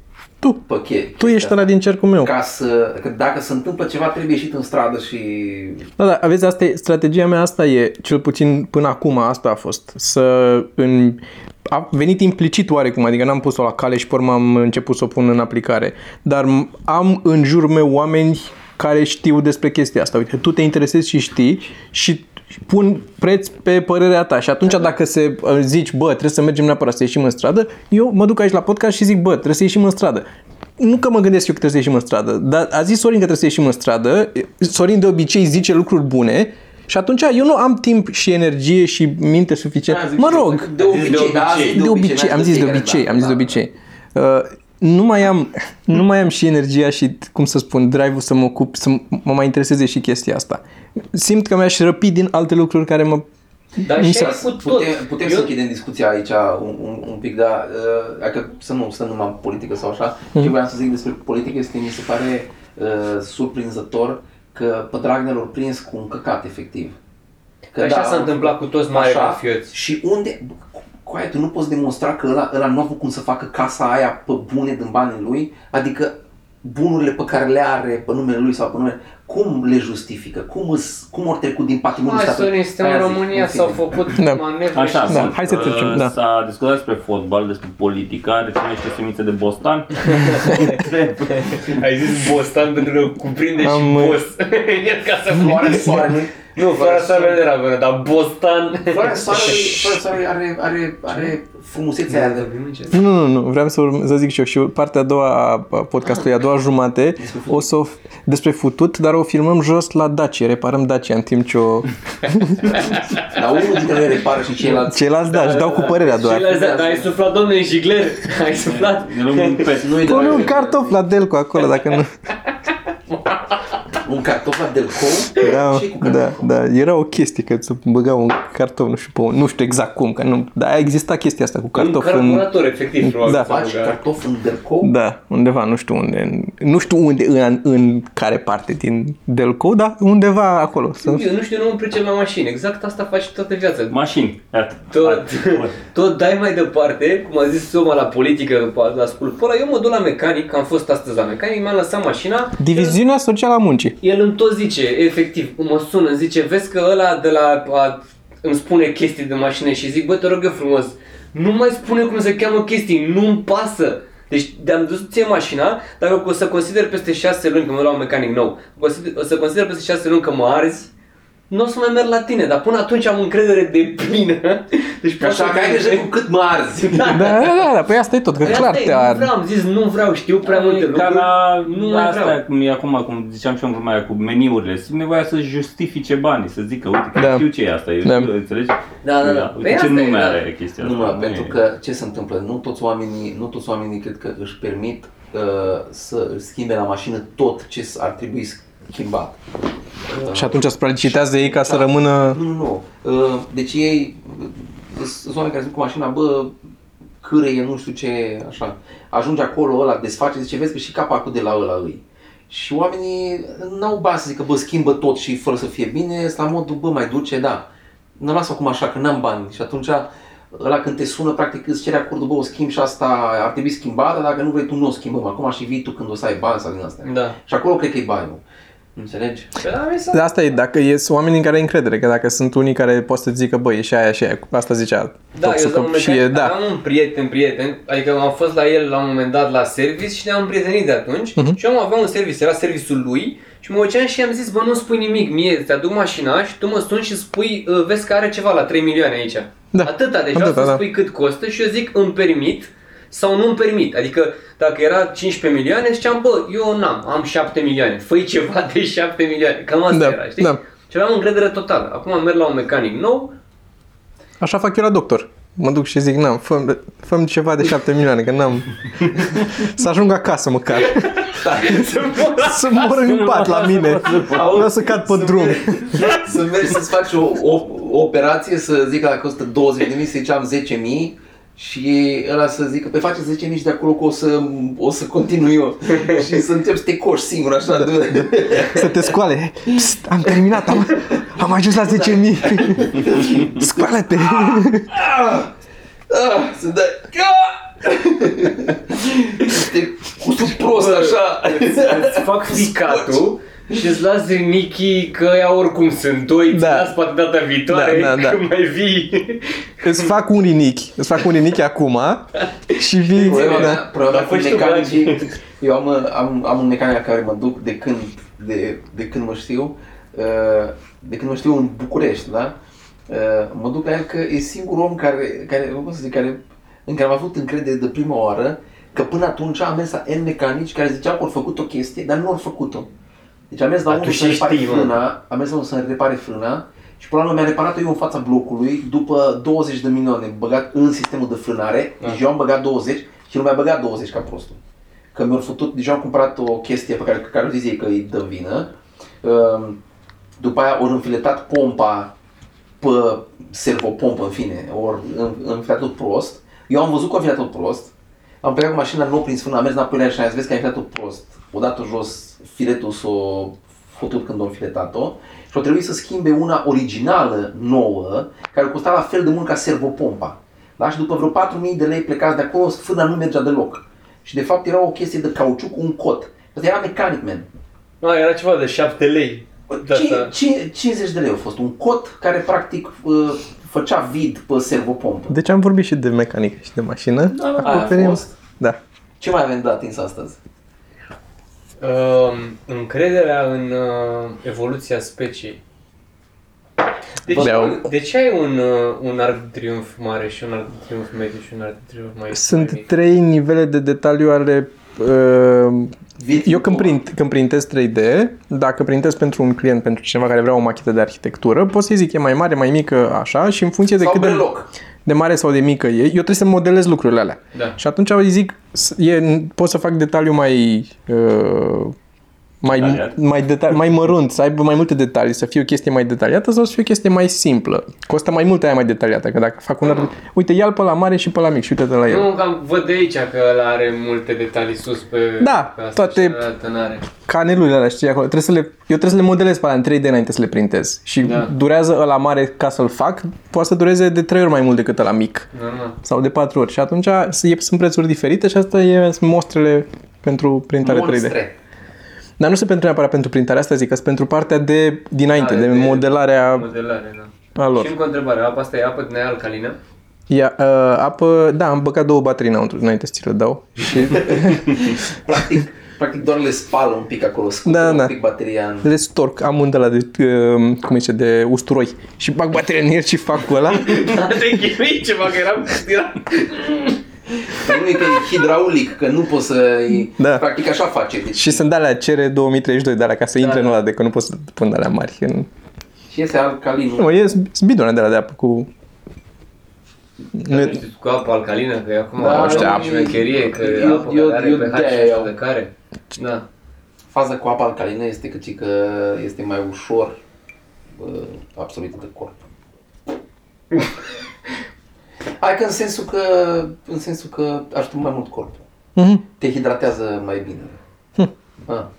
Tu. Pe che- Tu ești ăla din cercul meu. Exact. Ca să, că dacă se întâmplă ceva, trebuie ieșit în stradă și Da, da, aveți, asta e, strategia mea asta e, cel puțin până acum asta a fost, să în, a venit implicit oarecum, adică n-am pus-o la cale și pe urmă am început să o pun în aplicare, dar m- am în jur meu oameni care știu despre chestia asta. Uite, tu te interesezi și știi și pun preț pe părerea ta și atunci dacă se uh, zici, bă, trebuie să mergem neapărat să ieșim în stradă, eu mă duc aici la podcast și zic, bă, trebuie să ieșim în stradă. Nu că mă gândesc eu că trebuie să ieșim în stradă, dar a zis Sorin că trebuie să ieșim în stradă, Sorin de obicei zice lucruri bune și atunci eu nu am timp și energie și minte Aia suficient. Da, zic Mă și eu, rog, De obicei, De da, obicei. zic de obicei, n-ai am zis de fiecare, obicei, da, am zis de da. obicei. Uh, Nu mai am, nu mai am și energia și, cum să spun, drive-ul să mă ocup, să mă mai intereseze și chestia asta. Simt că mi-aș răpi din alte lucruri care mă... Dar Mi și se- ai cu tot. Putem, putem Eu- să închidem discuția aici un, un, un pic, dar uh, dacă să nu stăm numai în politică sau așa, ce Mhm. voiam să zic despre politică este, mi se pare uh, surprinzător că pe Dragnea l-au prins cu un căcat, efectiv. da, Că așa s-a întâmplat cu toți mari așa, mafioți. Și unde, coaie, tu nu poți demonstra că ăla, ăla nu a avut cum să facă casa aia pe bune din banii lui, adică bunurile pe care le are pe numele lui sau pe numele, cum le justifică? Cum, îs, cum ori trecut din patrimoniul Hai, Sorin, suntem în Aia zic, România, în s-au fine. făcut Da. manevre Așa, și- Da, sunt. hai să trecem, Uh, da. S-a discutat despre fotbal, despre politică, are cine niște semințe de bostan. Întreb. Ai zis bostan pentru că cuprinde Am, și boss. În el ca să floare Floarea soare. soarelui. Nu, fără soare nu era bună, dar bostan. Floarea soarelui, floarea soarelui are, are, are frumusețea aia de... Nu, nu, nu, vreau să, urm- să zic și eu și partea a doua a podcastului, a doua jumate, o să o, f- despre futut, dar o filmăm jos la Dacia, reparăm Dacia în timp ce o... Dar unul dintre noi repară și ceilalți. Ceilalți, da, își dau cu părerea doar. Ceilalți, da, dar ai suflat, domnule, jigler. Ai suflat. Ne luăm un pet. Nu-i Pune drag. un cartof la Delco acolo, dacă nu... Un cartof la Delco? Da, Ce-i cu da, cartoful? da, era o chestie că să băga un cartof, nu știu, pe un, nu știu exact cum, că nu, dar exista chestia asta cu Un cartof în... carburator, efectiv, probabil. Da. s-a Faci băgat. cartof în Delco? Da, undeva, nu știu unde, în- nu știu unde, în, în care parte din Delco, dar undeva acolo. Să... Eu nu știu, nu mă pricep la mașini. Exact asta faci toată viața. Mașini. Iată. Tot, tot dai mai departe, cum a zis Soma la politică, la sculptura, eu mă duc la mecanic, că am fost astăzi la mecanic, mi-am lăsat mașina, Diviziunea Socială a Muncii. el îmi tot zice, efectiv, mă sună, îmi zice, vezi că ăla de la, a, îmi spune chestii de mașină și zic, bă, te rog eu frumos, nu mai spune cum se cheamă chestii, nu-mi pasă. Deci de-am dus ție mașina, dacă o să consider peste 6 luni că mă luau mecanic nou, consider, o să consider peste 6 luni că mă arzi, nu o să mai merg la tine, dar până atunci am încredere de plină. Deci poate Așa să- că ai grijă cu cât mă arzi. Da, da, da, da, păi asta e tot, că Păi clar asta e, te nu ar... vreau, am zis nu vreau, știu prea multe Ca lucruri. la, nu nu mai asta vreau. cum e acum, cum ziceam și eu în gluma aia cu meniurile, sunt nevoia să justifice banii, să zică, uite, că Da. știu ce e asta, eu Da. știu, înțelegi? Da, da, da. Păi Uite ce asta e, nume da. are chestia asta. Nu, mă, nu pentru e- că ce se întâmplă? Nu toți oamenii, nu toți oamenii cred că își permit uh, să își schimbe la mașină tot ce s- ar trebui schimbat. Și atunci supralicitează ei ca să rămână... Nu, nu, nu. Uh, Deci ei uh, sunt oameni care zic cu mașina, bă, cârăie, nu știu ce, așa. Ajunge acolo ăla, desface, zice, vezi că și capacul de la ăla îi. Și oamenii n-au bani să zică, bă, schimbă tot și fără să fie bine, sunt la modul, bă, mai duce, da. Nu las acum așa, că n-am bani. Și atunci ăla când te sună, practic îți cere acordul, bă, o schimb și asta ar trebui schimbat, dar dacă nu vrei tu, nu o schimbăm. Acum și vii tu când o să ai bani sau din astea. Da. Și acolo cred că e banul. Înțelegi? Păi da, mi s-a- Da, Asta e, dacă ies oamenii în care ai încredere, că dacă sunt unii care pot să zică, bă, e și aia, și aia, asta zicea. Da, eu Toxu, sunt că- un și e, mecanic, da. am un prieten, prieten, adică am fost la el la un moment dat la service și ne-am prietenit de atunci Mhm. și eu aveam un service, era serviciul lui și mă duceam și i-am zis, bă, nu spui nimic, mie te aduc mașina și tu mă suni și spui, "Uh, vezi că are ceva la 3 milioane aici. Da. Atâta, deci vreau Atâta, să da. spui cât costă și eu zic, îmi permit sau nu-mi permit. Adică dacă era 15 milioane, ziceam, bă, eu n-am, am 7 milioane, făi ceva de 7 milioane, cam asta Da, era, știi? da. Și aveam încredere totală. Acum merg la un mecanic nou, Așa fac eu la doctor. Mă duc și zic, n-am, fă făm ceva de 7 milioane, că n-am... să ajung acasă măcar. să mor în pat la mine. Vreau să cad pe drum. Să mergi să-ți faci o, o, o operație, să zic că dacă costă 20.000, să ziceam 10.000 Și ăla să zică, pe face 10 mici de acolo că o să, o să continui eu și să încep să te coși singur așa. de- Să te scoale. Psst, am terminat, am, am ajuns Da. la 10.000. Scoală-te. Ah, să dai... Ah! Să te cusup prost așa. Îți fac ficatul și îți las rinichii că ea oricum sunt doi, îți Da. las poate data viitoare Da, da, da. când mai vii. Îți fac un rinichi, îți fac un rinichi acum și vii. Problema mea, Da. problema Dar mea cu faci tu, mecanicii, eu am, uh, am, am un mecanic la care mă duc de când, de, de când mă știu, uh, de când mă știu în București, da? Uh, Mă duc la el că e singurul om care, care, cum să zic, care, în care am avut încredere de prima oară, că până atunci am mers la N mecanici care ziceau că au făcut o chestie, dar nu au făcut-o. Deci am mers la Dar unul tu să și repare știi, mă. frâna, am mers la unul să repare frâna și până la urmă mi-a reparat eu în fața blocului după 20 de milioane băgat în sistemul de frânare. Da. Deci eu am băgat 20 și nu mi-a băgat 20 ca prostul. Că mi-au făcut, deja am cumpărat o chestie pe care, care zis ei că îi dă vină. Um, După aia ori înfiletat pompa pe servopompă, în fine, ori în- înfiletat tot prost. Eu am văzut că am înfiletat tot prost, am plecat cu mașina, nu o prins frâna, am mers înapoi la ea și am zis, vezi că ai filetat-o prost. O dat-o jos, filetul s-o fătut când am filetat-o și o trebuie să schimbe una originală, nouă, care costa la fel de mult ca servopompa. Da? Și după vreo 4.000 de lei plecați de acolo, frâna nu mergea deloc. Și de fapt era o chestie de cauciuc cu un cot. Asta era mecanic, man. Nu, era ceva de 7 lei. Da, Cin- da. cin- 50 de lei a fost un cot care practic uh, făcea vid pe servopompă. Deci am vorbit și de mecanică și de mașină. Da, da, aia a fost. Da. Ce mai avem de atins astăzi? Uh, încrederea în uh, evoluția speciei. Deci, Beau. de ce ai un, uh, un arc de triumf mare și un arc de triumf mediu și un arc de triumf mai mai Sunt mic? trei nivele de detaliu ale uh, Vid eu când, cu- print, când printez 3D, dacă printez pentru un client, pentru cineva care vrea o machetă de arhitectură, pot să-i zic e mai mare, mai mică, așa, și în funcție de Sau cât de, breloc. de mare sau de mică e, eu trebuie să modelez lucrurile alea. Da. Și atunci îi zic, s- e, pot să fac detaliu mai... Uh, mai, Detaliat. mai, deta- mai mărunt, să aibă mai multe detalii, să fie o chestie mai detaliată sau să fie o chestie mai simplă. Costă mai mult aia mai detaliată, că dacă fac un... ar- Uite, ia-l pe la mare și pe la mic și uite-te la el. Nu, că am- văd de aici că ăla are multe detalii sus pe, Da, pe asta toate- și ălaltă n-are. canelul alea, știi, acolo. Trebuie să le, eu trebuie să le modelez pe alea în 3D înainte să le printez. Și Da. da. durează ăla mare ca să-l fac, poate să dureze de 3 ori mai mult decât ăla mic. Normal. Sau de 4 ori. Și atunci s- e- sunt prețuri diferite și asta e sunt mostrele pentru printare 3D. Monstre. Dar nu sunt pentru neapărat pentru printarea asta, zic că sunt pentru partea de dinainte, Are de, de- modelarea Modelare, da. a Și lor. încă o întrebare, apa asta e apă din aia alcalină? Ia, uh, apă, da, am băgat două baterii înăuntru, înainte să ți le dau. Și Practic, practic doar le spală un pic acolo, scutură Da, un da. pic bateria în... le storc, am un de la de, uh, cum zice, de usturoi și bag bateria în el și fac cu ăla. Te chinui ceva, că eram... eram... Că nu e că e hidraulic, că nu poți să... Da. Practic așa face. Deci, Și sunt alea cere 2032 de alea ca să intre da. în ăla de că nu poți să pun de alea mari. În... și este alcalin. Nu, e sunt bidone de alea de apă cu... Nu Nu e... știu, cu apa alcalină, că e acum Da, da, știu, știu, am- șmecherie, că eu- apa eu- care are eu pH de-aia și nu știu iau. de care. Da. Faza cu apa alcalină este că, ci că este mai ușor uh, absorbită de corp. Adică în sensul că, în sensul că ajută mai mult corpul. Mhm. Te hidratează mai bine. Hm. Ah.